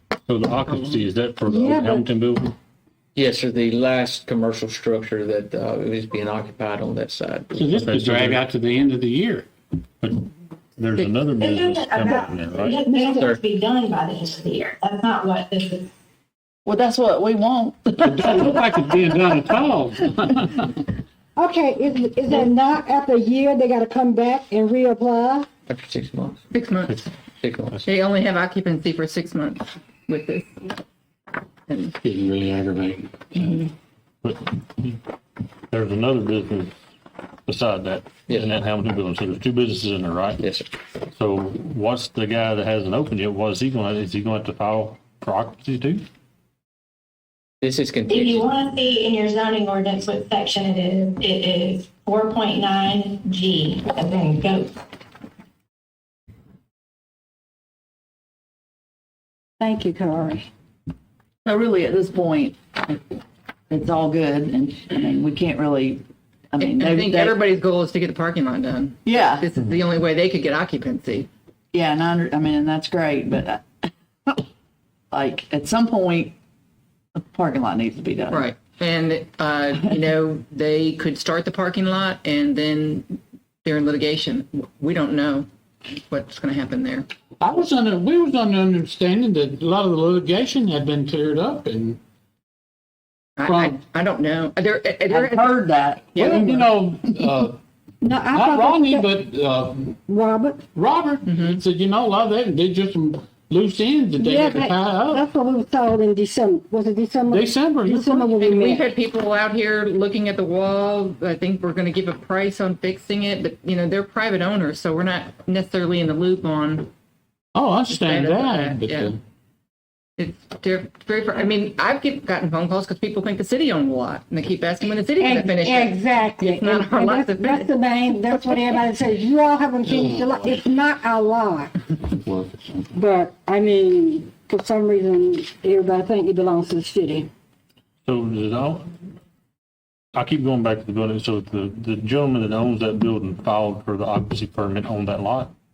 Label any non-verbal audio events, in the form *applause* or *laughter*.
So the occupancy, is that for the Yeah, old but- Hamilton building? Yes, sir, the last commercial structure that uh, is being occupied on that side. So this could Okay, so drag there- out to the end of the year. But there's another It business doesn't coming up now, amount, right? it doesn't have to be done by the end of the year. That's not what this is. Well, that's what we want. It doesn't look like it's being done at all. Okay, is, is that not after a year, they gotta come back and reapply? After six months, Six months. six months. They only have occupancy for six months with this. And Getting really aggravating. But There's another business beside that, in that Hamilton building. So there's two businesses in there, right? Yes, sir. So what's the guy that hasn't opened yet? What is he going, to is he going to file for occupancy too? This is If you contingent. want to see in your zoning ordinance what section it is, it is four point nine G, and then go. Thank you, Kari. So really, at this point, it's all good, and, I mean, we can't really, I mean, I they, Mm-hmm. think they, everybody's goal is to get the parking lot done. yeah, This is the only way they could get occupancy. yeah, and I, under- I mean, and that's great, but *laughs* uh, like, at some point, the parking lot needs to be done. Right. And, uh, you know, they could start the parking lot and then they're in litigation. We don't know what's going to happen there. I was under, we was under understanding that a lot of the litigation had been cleared up and, I, Right. I, I don't know. There, there, I've heard that. well, you know, uh, No, I not thought, Ronnie, that- but, uh, Robert, Robert said, you know, a lot of that, they just some loose ends that they yeah, had to that- Oh, tie up. that's what we were told in December, was it December? December, you're December when we And we've had met. people out here looking at the wall. I think we're going to give a price on fixing it, but you know, they're private owners, so we're not necessarily in the loop on. Oh, I understand Understand that, that, but, yeah. uh, It's they're very, I mean, I've get, gotten phone calls because people think the city owns a lot and they keep asking when the city's going to Ex- finish it. Exactly. It's not And- our and lot that's- to That's the main, that's what everybody says, you all haven't finished the lot, it's not our lot. well, it's something. But, I mean, for some reason, everybody think it belongs to the city. So does all, I keep going back to the building, so the, the gentleman that owns that building filed for the occupancy permit on that lot?